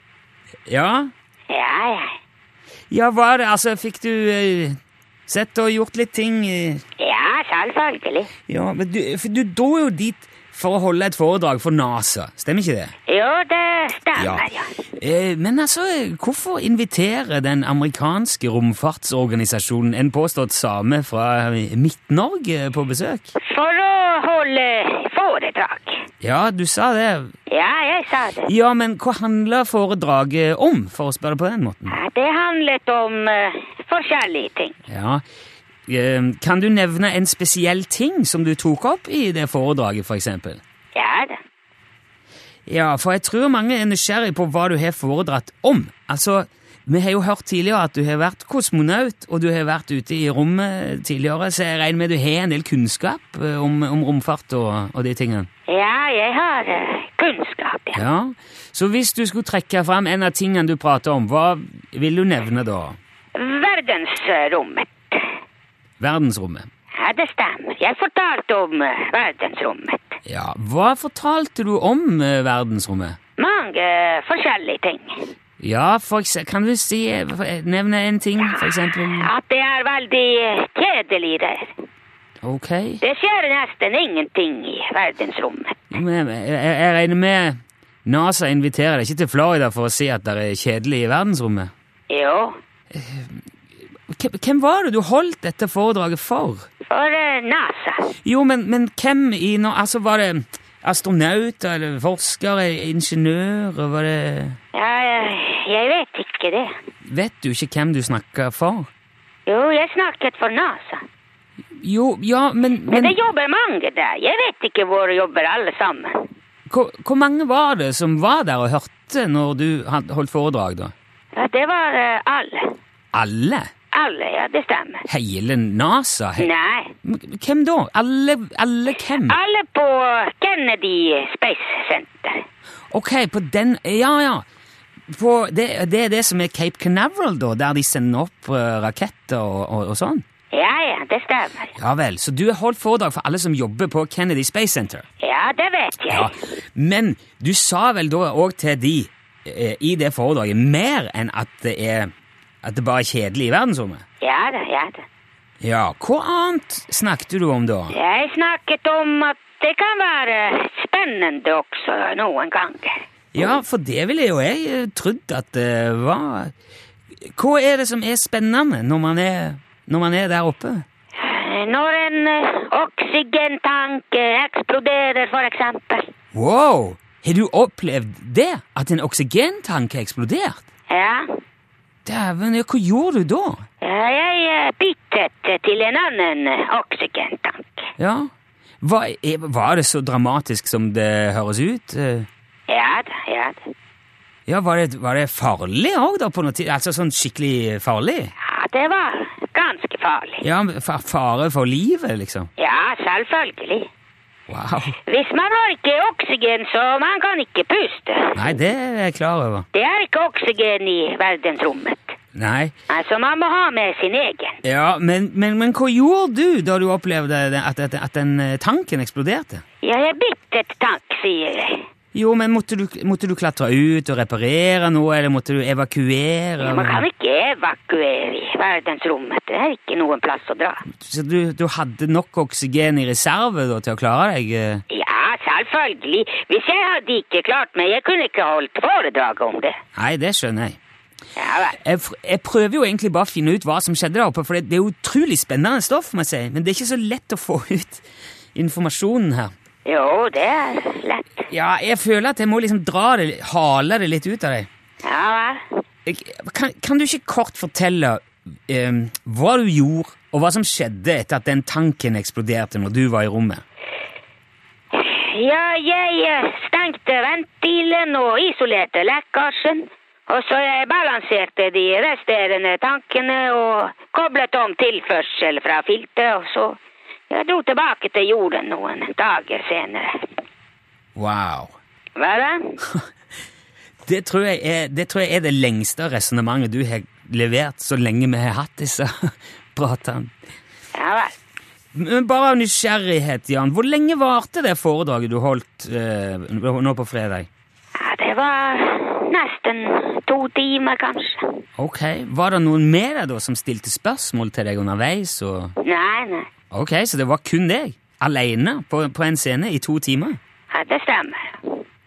Ja? Ja, ja. Ja, hva er det? Altså, fikk du eh, sett og gjort litt ting? eh? Ja, selvfølgelig. Ja, men du, for du dro jo dit for å holde et foredrag for NASA, stemmer ikke det? Jo, det stemmer, ja. Eh, Men altså, hvorfor inviterer den amerikanske romfartsorganisasjonen en påstått same fra Midt-Norge på besøk? For å holde foredrag. Ja, du sa det. Ja, jeg sa det. Ja, men hva handler foredraget om, for å spørre på den måten? Ja, Det handlet om eh, forskjellige ting. Ja, eh, kan du nevne en spesiell ting som du tok opp i det foredraget, for eksempel? Ja da. Ja, for jeg tror mange er nysgjerrig på hva du har foredratt om. Altså, vi har jo hørt tidligere at du har vært kosmonaut, og du har vært ute i rommet tidligere, så jeg regner med du har en del kunnskap eh, om, om romfart og, og de tingene. Ja, jeg har eh, kunnskap, ja. Ja, så hvis du skulle trekke fram en av tingene du prater om, hva vil du nevne da? Verdensrommet. Verdensrommet. Ja, det stemmer. Jeg fortalte om eh, verdensrommet. Ja, hva fortalte du om eh, verdensrommet? Mange eh, forskjellige ting. Ja, for eksempel, kan du si, eh, nevne en ting, for eksempel? At det er veldig eh, kjedelig der. Ok. Det skjer nesten ingenting i verdensrommet. Men Jeg jeg regner med NASA inviterer deg ikke til Florida for å si at det er kjedelig i verdensrommet. Jo, Hvem hvem var det du holdt dette foredraget for? for eh, NASA. Jo, men, men hvem i nå... Altså, var det astronauter eller forskere, ingeniører, var det Ja, eh, jeg vet ikke det. Vet du ikke hvem du snakker for? Jo, jeg snakket for NASA. Jo, ja, men, Men men det jobber mange der. Jeg vet ikke hvor jobber alle sammen. hvor, hvor mange var det som var der og hørte når du had- holdt foredrag, da? Ja, det var eh, alle. Alle? Alle, ja, det stemmer. Hele NASA? He Nei, M- Hvem da? Alle, alle hvem? alle på Kennedy Space Center. Ok, på den Ja, ja. På det, det er det som er Cape Canaveral, da, der de sender opp eh, raketter og, og, og sånn? Ja, ja, det stemmer. Ja vel, så du har holdt foredrag for alle som jobber på Kennedy Space Center? Ja, det vet jeg. Ja. Men du sa vel da òg til de eh, i det foredraget mer enn at det er at det bare er kjedelig i verdensrommet? Ja da, ja da. Ja, hva annet snakket du om da? Jeg snakket om at det kan være spennende også noen ganger. Ja, for det ville jo jeg eh, trodd at det var. Hva er det som er spennende når man er, når man er der oppe? Når en eh, oksygentank eh, eksploderer, for eksempel. Wow! Har du opplevd det? At en oksygentank har eksplodert? Ja. Dæven, ja, hva gjorde du da? Ja, Jeg eh, byttet eh, til en annen eh, oksygentank. Ja, Hva, er, Var det så dramatisk som det høres ut? Eh, Ja da, ja da. Ja, Var det, var det farlig òg, da? på noe tid? Altså sånn skikkelig farlig? Ja, det var ganske farlig. Ja, fa- Fare for livet, liksom? Ja, selvfølgelig. Wow. Hvis man har ikke oksygen, så man kan ikke puste. Nei, det er jeg klar over. Det er ikke oksygen i verdensrommet. Nei. Altså, man må ha med sin egen. Ja, men, men, men hva gjorde du da du opplevde det- at, at, at den eh, tanken eksploderte? Ja, jeg byttet tank, sier jeg. Jo, men måtte du, måtte du klatre ut og reparere noe, eller måtte du evakuere? Man kan ikke evakuere i verdensrommet. Det er ikke noen plass å dra. Så du, du hadde nok oksygen i reserve da, til å klare deg? eh? Ja, selvfølgelig. Hvis jeg hadde ikke klart meg, jeg kunne ikke holdt foredrag om det. Nei, det skjønner jeg. Ja vel. Jeg, fr- jeg prøver jo egentlig bare å finne ut hva som skjedde der oppe, for det, det er utrolig spennende stoff, må jeg si, men det er ikke så lett å få ut informasjonen her. Jo, det er lett. Ja, jeg føler at jeg må liksom dra det, hale det litt ut av deg. Ja vel. Jeg- Kan, kan du ikke kort fortelle eh, hva du gjorde, og hva som skjedde etter at den tanken eksploderte når du var i rommet? Ja, jeg eh, stengte ventilen og isolerte lekkasjen. Og så jeg balanserte de resterende tankene og koblet om tilførsel fra filteret, og så Jeg dro tilbake til jorden noen dager senere. Wow. Hva da? Det tror jeg er det, tror jeg er det lengste resonnementet du har levert så lenge vi har hatt disse pratene. Ja vel. Men Bare av nysgjerrighet, Jan, hvor lenge varte det foredraget du holdt eh, nå på fredag? Ja, det var nesten to timer, kanskje. Ok, Var det noen med deg da som stilte spørsmål til deg underveis? Og... Nei, nei. Ok, Så det var kun deg? Aleine på, på en scene i to timer? Ja, det stemmer.